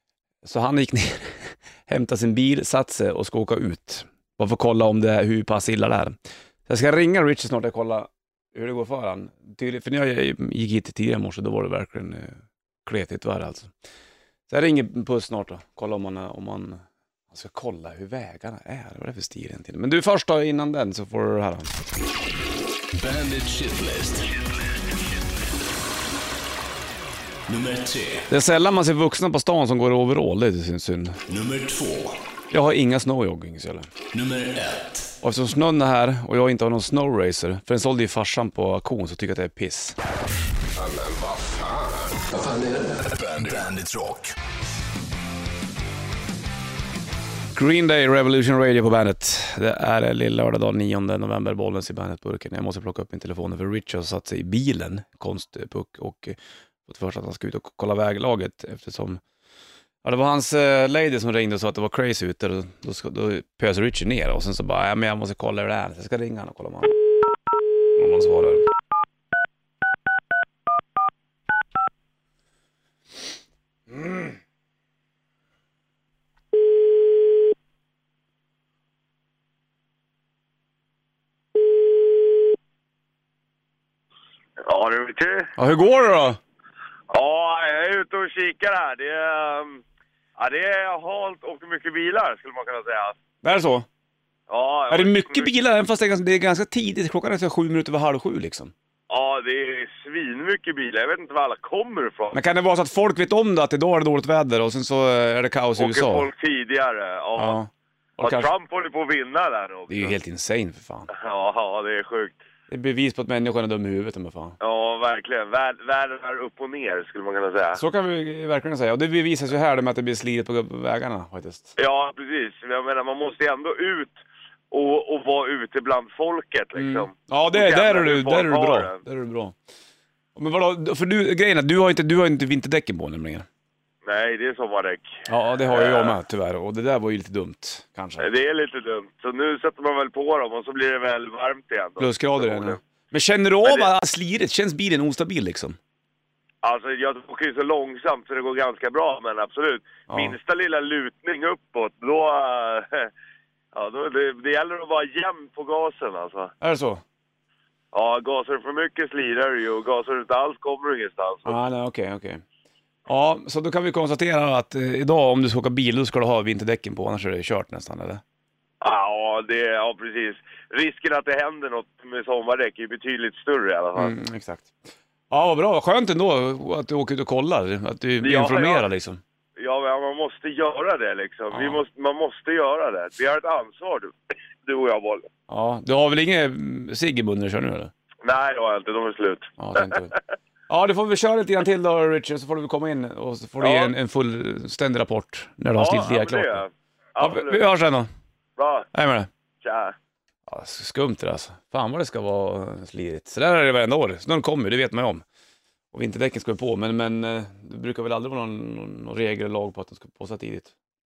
så han gick ner, hämtade sin bil, satte sig och ska åka ut. Bara för att kolla om det, hur pass illa det är. Jag ska ringa Richie snart och kolla hur det går för han. Tydligt, för när jag gick hit tidigare i morse, då var det verkligen eh, kletigt värre alltså. Så jag ringer Puss snart då, kolla om han, är- om han man ska kolla hur vägarna är. Vad är det för stil egentligen? Men du först då, innan den, så får du det här. då. Bandit Shitlist. Nummer tre. Det är sällan man ser vuxna på stan som går i overall, det är synd- synd. Nummer två. Jag har inga snowjoggings heller. Nummer ett. Och eftersom snön är här och jag inte har någon snowracer, för den sålde ju farsan på auktion, så tycker jag att det är piss. Bandit. Bandit Rock. Green Day Revolution Radio på bandet. Det är lilla dag 9 november, Bollnäs i bandetburken. Jag måste plocka upp min telefon för Richard har satt sig i bilen, konstpuck, och eh, fått för sig att han ska ut och kolla väglaget eftersom Ja, det var hans eh, lady som ringde och sa att det var crazy ute. Då, då, ska- då pöser Richie ner och sen så bara, ja men jag måste kolla hur det är. Så jag ska ringa honom och kolla om han, om han svarar. Ja, det är väl tur. Ja, hur går det då? Ja, jag är ute och kikar här. Det är, ehm, ja, det är halt och mycket bilar, skulle man kunna säga. Det är så? Ja, Är det mycket bilar? Även fast det är ganska, det är ganska tidigt. Klockan är så sju minuter över halv sju liksom. Ja, det är svinmycket bilar. Jag vet inte var alla kommer ifrån. Men kan det vara så att folk vet om det, att idag är det dåligt väder och sen så eh, är det kaos i Åker USA? folk tidigare. Ja. Ja. Ja, Och kanske, Trump håller på att vinna där nu också. det är ju helt insane för fan. Ja, ja, det är sjukt. Det är bevis på att människan är dum i huvudet men fan. Ja, verkligen. Vär- Världen är upp och ner, skulle man kunna säga. Så kan vi verkligen säga. Och det bevisas ju här det med att det blir slidigt på vägarna faktiskt. Ja, precis. Jag menar, man måste ju ändå ut och, och vara ute bland folket, liksom. Mm. Ja, det, Och jävlar där, är du, hur där är du folk har bra. det. Där är du bra. Men vadå, för du, grejen är, du har inte, du har inte vinterdäcken på nämligen. Nej, det är sommardäck. Ja, det har ju jag med tyvärr. Och det där var ju lite dumt kanske. Det är lite dumt. Så nu sätter man väl på dem och så blir det väl varmt igen. Då. Plusgrader är det. Men känner du av att slirigt? Känns bilen ostabil liksom? Alltså jag åker ju så långsamt så det går ganska bra, men absolut. Ja. Minsta lilla lutning uppåt, då... eh, Ja, då det, det gäller att vara jämn på gasen alltså. Är det så? Ja, gasar du för mycket slirar du ju och gasar du inte alls kommer du ingenstans. Ja, nej, okej, okej. Ja, så då kan vi konstatera att eh, idag om du ska åka bil, då ska du ha vinterdäcken på, annars är det kört nästan, eller? Ja, det, ja precis. Risken att det händer något med sommardäck är ju betydligt större i alla fall. Mm, exakt. Ja, vad bra. Skönt ändå att du åker ut och kollar, att du Ja, informerar ja. liksom. Ja, men man måste göra det liksom. Vi Ja. måste, man måste göra det. Vi har ett ansvar, du, du och jag, Bolle. Ja, du har väl ingen cigg i munnen när du kör nu eller? Nej, det har jag inte. De är slut. Ja, tänkte väl. Ja, du får väl köra lite grann till då Richard, så får du väl komma in och så får du Ja. ge en, en fullständig rapport när du har stillt det klart. det gör jag. Ja, vi- vi Absolut. hörs sen då. Bra. Hej med dig. Tja. Ja, skumt det där, alltså. Fan vad det ska vara slirigt. Så där är det varenda år. Snön kommer ju, det vet man ju om. Och vinterdäcken ska ju på, men, men eh, det brukar väl aldrig vara någon, någon, någon regel eller lag på att de ska på så tidigt.